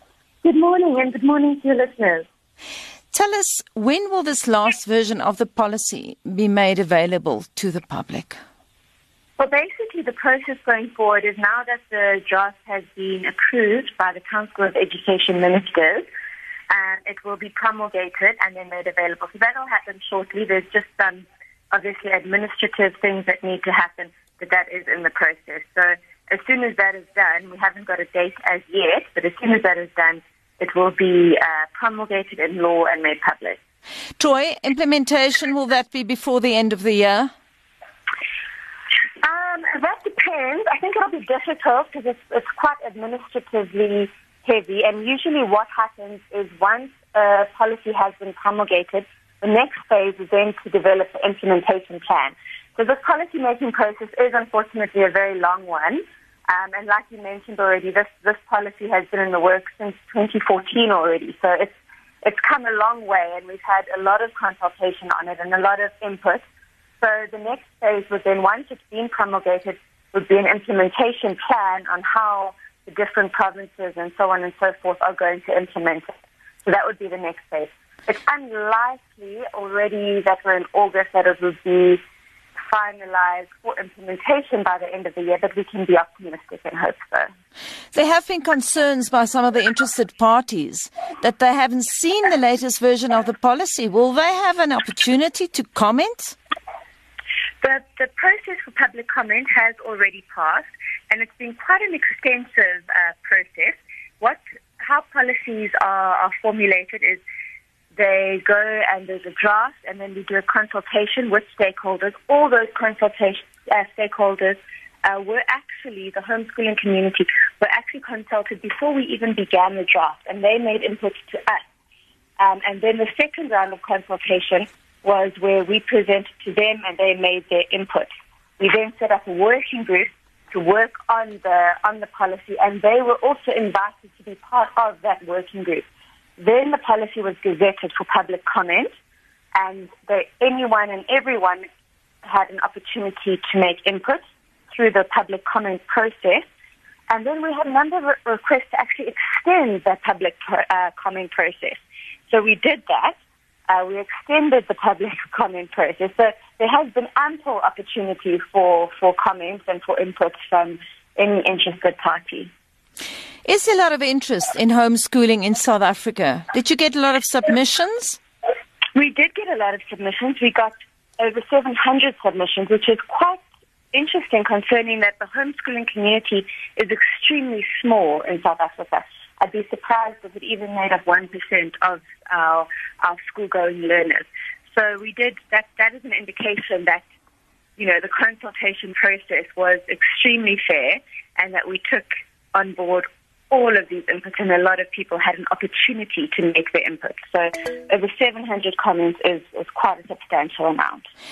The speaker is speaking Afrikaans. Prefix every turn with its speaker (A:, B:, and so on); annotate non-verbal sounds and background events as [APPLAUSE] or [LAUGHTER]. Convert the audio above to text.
A: Good morning and good morning to your listeners.
B: Tell us when will this last version of the policy be made available to the public?
A: Well, basically, the process going forward is now that the draft has been approved by the Council of Education Ministers, and it will be promulgated and then made available. So that will happen shortly. There's just some obviously administrative things that need to happen, but that is in the process. So as soon as that is done, we haven't got a date as yet, but as soon as that is done, it will be uh, promulgated in law and made public.
B: Troy, implementation will that be before the end of the year?
A: Um, that depends. I think it'll be difficult because it's, it's quite administratively heavy. And usually, what happens is once a policy has been promulgated, the next phase is then to develop the implementation plan. So this policy making process is unfortunately a very long one. Um, and like you mentioned already, this, this policy has been in the works since 2014 already. So it's, it's come a long way and we've had a lot of consultation on it and a lot of input. So the next phase would then, once it's been promulgated, would be an implementation plan on how the different provinces and so on and so forth are going to implement it. So that would be the next phase. It's unlikely already that we're in August that it will be finalized for implementation by the end of the year, but we can be optimistic and hope so.
B: There have been concerns by some of the interested parties that they haven't seen the latest version of the policy. Will they have an opportunity to comment?
A: The, the process for public comment has already passed, and it's been quite an extensive uh, process. What, how policies are, are formulated is they go and there's a draft, and then we do a consultation with stakeholders. All those consultation uh, stakeholders uh, were actually the homeschooling community were actually consulted before we even began the draft, and they made input to us. Um, and then the second round of consultation was where we presented to them, and they made their input. We then set up a working group to work on the on the policy, and they were also invited to be part of that working group. Then the policy was gazetted for public comment, and the, anyone and everyone had an opportunity to make input through the public comment process. And then we had a number of re- requests to actually extend that public uh, comment process. So we did that. Uh, we extended the public [LAUGHS] comment process. So there has been ample opportunity for, for comments and for input from any interested party.
B: Is there a lot of interest in homeschooling in South Africa? Did you get a lot of submissions?
A: We did get a lot of submissions. We got over 700 submissions, which is quite interesting concerning that the homeschooling community is extremely small in South Africa. I'd be surprised if it even made up 1% of our, our school-going learners. So we did, that, that is an indication that, you know, the consultation process was extremely fair and that we took on board all of these inputs and a lot of people had an opportunity to make their input. So over 700 comments is, is quite a substantial amount.